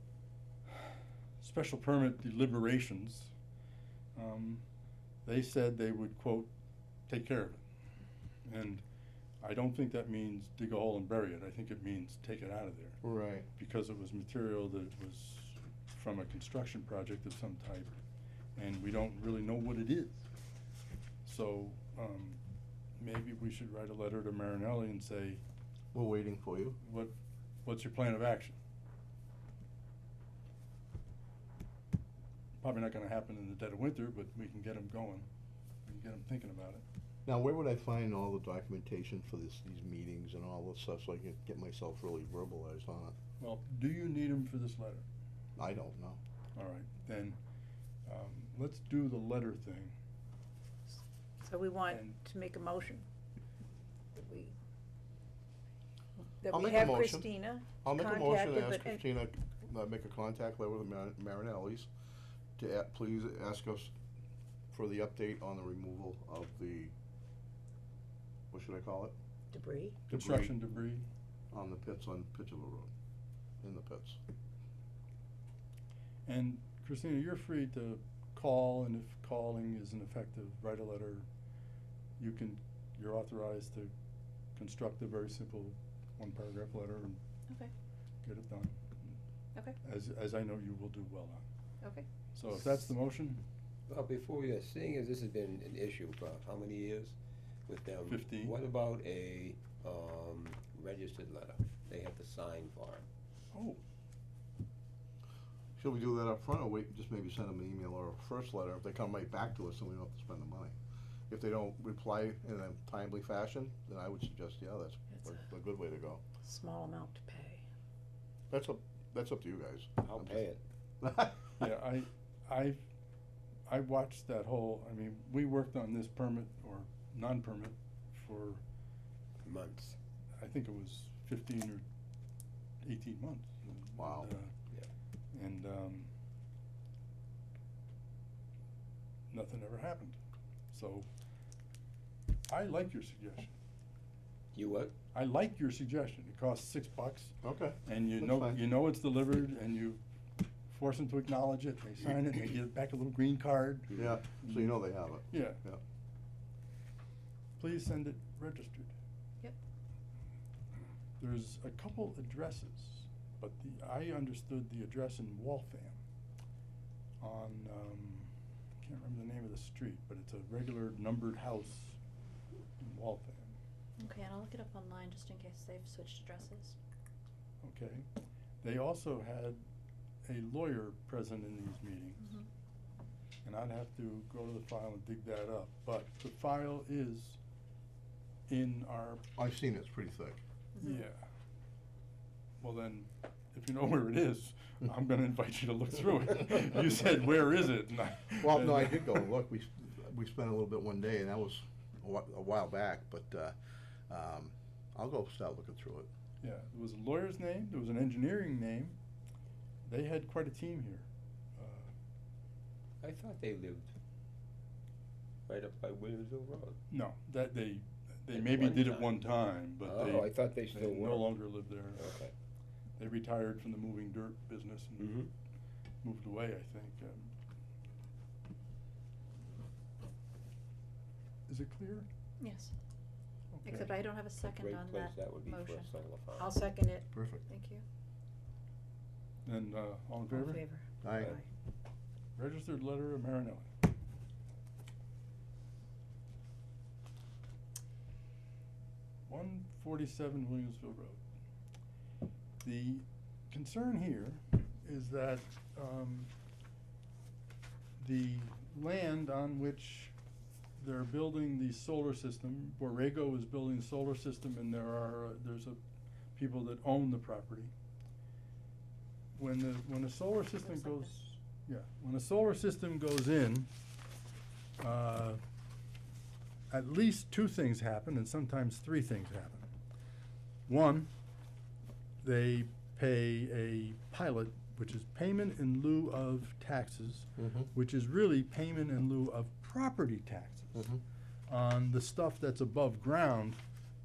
special permit deliberations, um, they said they would quote, take care of it. And I don't think that means dig a hole and bury it, I think it means take it out of there, Right. because it was material that was from a construction project of some type, and we don't really know what it is. So, um, maybe we should write a letter to Marinelli and say, We're waiting for you. what, what's your plan of action? Probably not gonna happen in the dead of winter, but we can get them going, we can get them thinking about it. Now, where would I find all the documentation for this, these meetings and all this stuff, so I can get myself really verbalized on it? Well, do you need them for this letter? I don't know. All right, then, um, let's do the letter thing. So we want And- to make a motion. that we- That I'll we make a have motion. Christina, I'll make a motion Contacted, to ask but- and- Christina, uh, make a contact letter with Mar- Marinelli's to a- please ask us for the update on the removal of the, what should I call it? debris, Construction debris, On the pits on Pittsville Road, in the pits. and Christina, you're free to call, and if calling isn't effective, write a letter. You can, you're authorized to construct a very simple one-paragraph letter and Okay, get it done. Okay. As, as I know you will do well on. okay. So if that's the motion, Well, before we, are seeing as this has been an issue for how many years with them? 15. What about a, um, registered letter? They have to sign for it. oh, Should we do that up front, or wait, just maybe send them an email or a first letter, if they come right back to us, then we don't have to spend the money. If they don't reply in a timely fashion, then I would suggest, yeah, that's That's a- a good way to go. small amount to pay. That's up, that's up to you guys. I'll I'm pay it. just- yeah, I, I, I watched that whole, I mean, we worked on this permit or non-permit for, Months. I think it was fifteen or eighteen months. And, Wow. uh, And, um, nothing ever happened. So I like your suggestion. You what? I like your suggestion. It costs six bucks. Okay, And you That's know, fine. you know it's delivered and you force them to acknowledge it, they sign it, they give back a little green card. yeah, so you know they have it. Yeah. Yeah. Please send it registered. Yep. There's a couple addresses, but the, I understood the address in Waltham on, um, can't remember the name of the street, but it's a regular numbered house in Waltham, Okay, and I'll look it up online just in case they've switched addresses. okay? They also had a lawyer present in these meetings. Mm-hmm. and I'd have to go to the file and dig that up, but the file is in our, I've seen it, it's pretty thick. Mm-hmm. yeah. Well then, if you know where it is, I'm gonna invite you to look through it. You said, where is it? And I- Well, no, I and- did go, and look, we, s- we spent a little bit one day, and that was a whi- a while back, but, uh, um, I'll go start looking through it. Yeah, there was a lawyer's name, there was an engineering name, they had quite a team here. Uh, I thought they lived right up by Williamsville Road. No, that they, they At maybe one did it time. one time, but Oh, I they, thought they they still were. no longer live there. Okay. They retired from the moving dirt business and moved away, I think. um. Is it clear? Yes, Okay. except I don't have a second Great on place that that would be for motion. a solar farm. I'll second it. Perfect. Thank you. And, uh, all in All in favor? favor? Aye. Aye. Registered letter of Marinelli. One forty-seven Williamsville Road. The concern here is that, um, the land on which they're building the solar system, Borrego is building the solar system and there are, uh, there's a, people that own the property. When the, when the solar system Looks like goes, yeah, when a solar system goes in, uh, at least two things happen, and sometimes three things happen. One, they pay a pilot, which is payment in lieu of taxes, Mm-hmm. which is really payment in lieu of property taxes Mhm. on the stuff that's above ground,